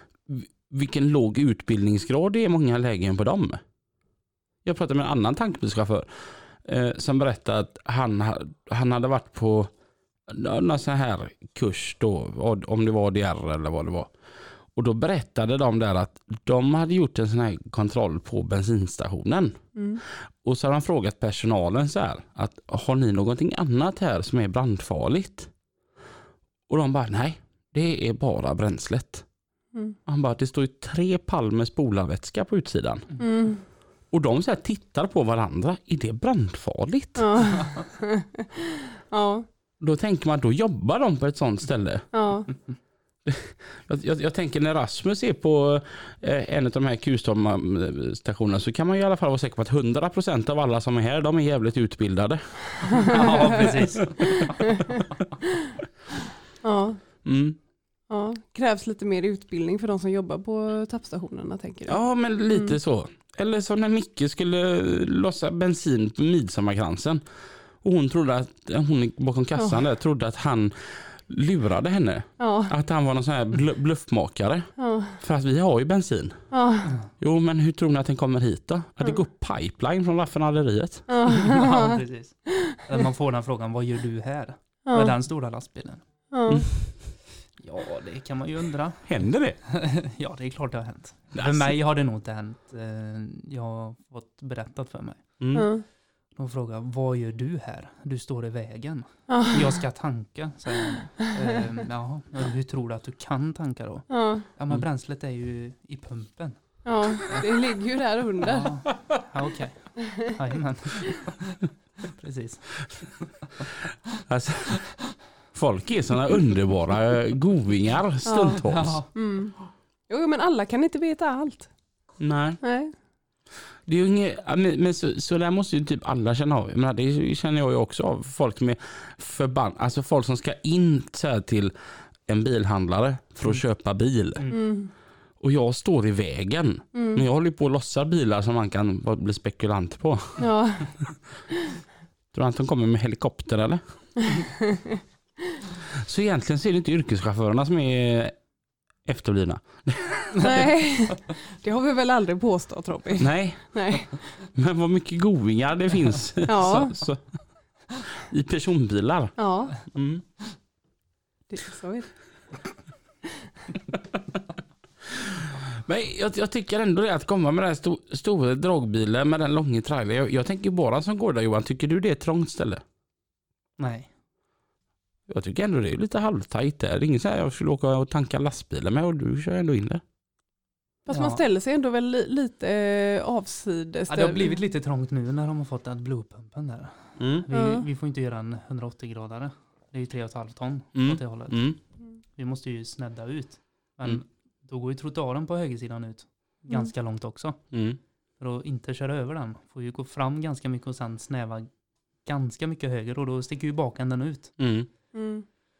Vilken låg utbildningsgrad det är i många lägen på dem. Jag pratade med en annan tankbilschaufför eh, som berättade att han, ha- han hade varit på någon sån här kurs då, om det var DR eller vad det var. Och då berättade de där att de hade gjort en sån här kontroll på bensinstationen. Mm. Och så har han frågat personalen så här att har ni någonting annat här som är brandfarligt? Och de bara nej, det är bara bränslet. Mm. Han bara det står ju tre palmer spolarvätska på utsidan. Mm. Och de så här tittar på varandra, är det brandfarligt? Ja. ja, Då tänker man då jobbar de på ett sånt ställe. ja, Jag, jag, jag tänker när Rasmus är på eh, en av de här Q-stationerna så kan man ju i alla fall vara säker på att 100% av alla som är här de är jävligt utbildade. ja, precis. ja, Mm. ja. Krävs lite mer utbildning för de som jobbar på tappstationerna tänker du? Ja, men lite Mm. så. Eller som när Micke skulle lossa bensin på midsommarkransen. Och hon trodde att, hon bakom kassan där, trodde att han lurade henne. Ja, Att han var någon sån här bl- bluffmakare. ja, För att vi har ju bensin. ja, Jo, men hur tror ni att den kommer hit då? Att det går pipeline från raffinaderiet. Ja, ja, precis. Man får den frågan, vad gör du här? Med den stora lastbilen? ja. Ja, det kan man ju undra. Händer det? ja, det är klart det har hänt. För Alltså. mig har det nog inte hänt. Eh, Jag har fått berättat för mig. Mm. ja. De frågar, vad gör du här? Du står i vägen. Ja. Jag ska tanka, säger han. Ehm, ja, hur tror du att du kan tanka då? Ja, Ja, men Mm. bränslet är ju i pumpen. ja, det ligger ju där under. Ja, ja okej. Jajamän. Precis. Alltså, folk är såna underbara govingar stundtals. Ja. Mm. Jo, men alla kan inte veta allt. Nej. Nej. Det är ju inget, ja, men men så, så där måste ju typ alla känna av. Menar, det känner jag ju också av. Folk med förbann, alltså folk som ska in till en bilhandlare för att köpa bil. Mm. Och jag står i vägen. Mm. Men jag håller på att lossa bilar som man kan bli spekulant på. Ja. Tror du att de kommer med helikopter eller? så egentligen så är det inte yrkeschaufförerna som är efterblivna. Nej, det har vi väl aldrig påstått Robin. Nej, Nej. men vad mycket goingar det finns Ja. så, så, i personbilar. Ja, Mm. det är så. är det. Men jag, jag tycker ändå det att komma med den här sto, stora dragbilen med den långa trailern. Jag, jag tänker bara som går där Johan, tycker du det är ett trångt ställe? Nej. Jag tycker ändå det är lite halvtajt där. Det är inget så här jag skulle åka och tanka lastbilen med och du kör ändå in det. Fast Ja. man ställer sig ändå väl li- lite eh, avsides. Ja, det har blivit lite trångt nu när de har fått den bluepumpen där. Mm. Vi, Ja. vi får inte göra en 180 gradare. Det är ju 3,5 ton Mm. åt det hållet. Mm. Vi måste ju snedda ut. Men Mm. då går ju trottoaren på högersidan ut ganska långt också. Mm. För att inte köra över den får ju gå fram ganska mycket och sen snäva ganska mycket höger och då sticker ju bakänden ut. Mm. Mm.